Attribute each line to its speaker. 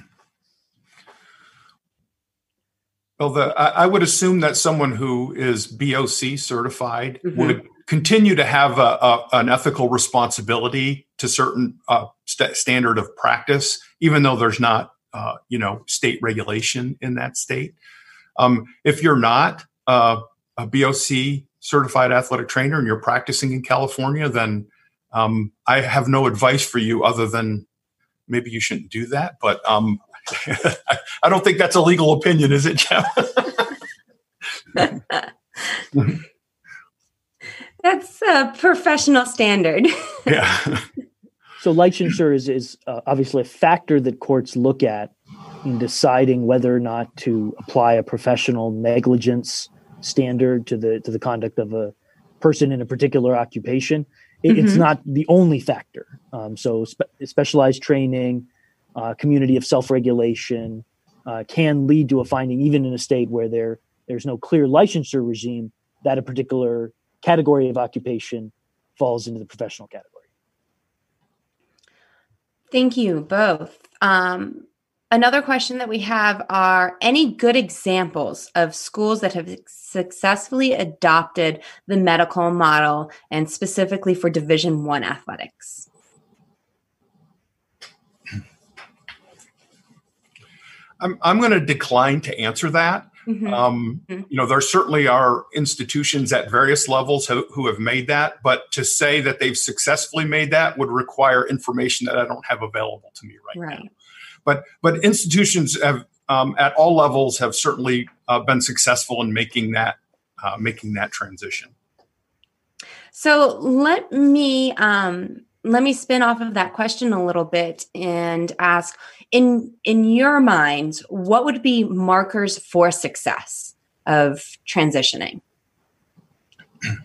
Speaker 1: Well, the, I, I would assume that someone who is BOC certified mm-hmm. would continue to have a, a, an ethical responsibility to certain uh, st- standard of practice, even though there's not, uh, you know, state regulation in that state. Um, if you're not uh, a BOC certified athletic trainer and you're practicing in California, then um, I have no advice for you other than maybe you shouldn't do that. But um, I don't think that's a legal opinion, is it, Jeff?
Speaker 2: that's a professional standard.
Speaker 1: yeah.
Speaker 3: So licensure is is uh, obviously a factor that courts look at in deciding whether or not to apply a professional negligence standard to the to the conduct of a person in a particular occupation. It, mm-hmm. It's not the only factor. Um, so spe- specialized training, uh, community of self-regulation uh, can lead to a finding, even in a state where there there's no clear licensure regime, that a particular category of occupation falls into the professional category.
Speaker 2: Thank you both. Um, another question that we have are any good examples of schools that have successfully adopted the medical model and specifically for Division One athletics?
Speaker 1: I'm, I'm going to decline to answer that. Mm-hmm. Um, mm-hmm. You know, there certainly are institutions at various levels who, who, have made that, but to say that they've successfully made that would require information that I don't have available to me right, right. now. But but institutions have um, at all levels have certainly uh, been successful in making that uh, making that transition.
Speaker 2: So let me um, let me spin off of that question a little bit and ask in in your mind what would be markers for success of transitioning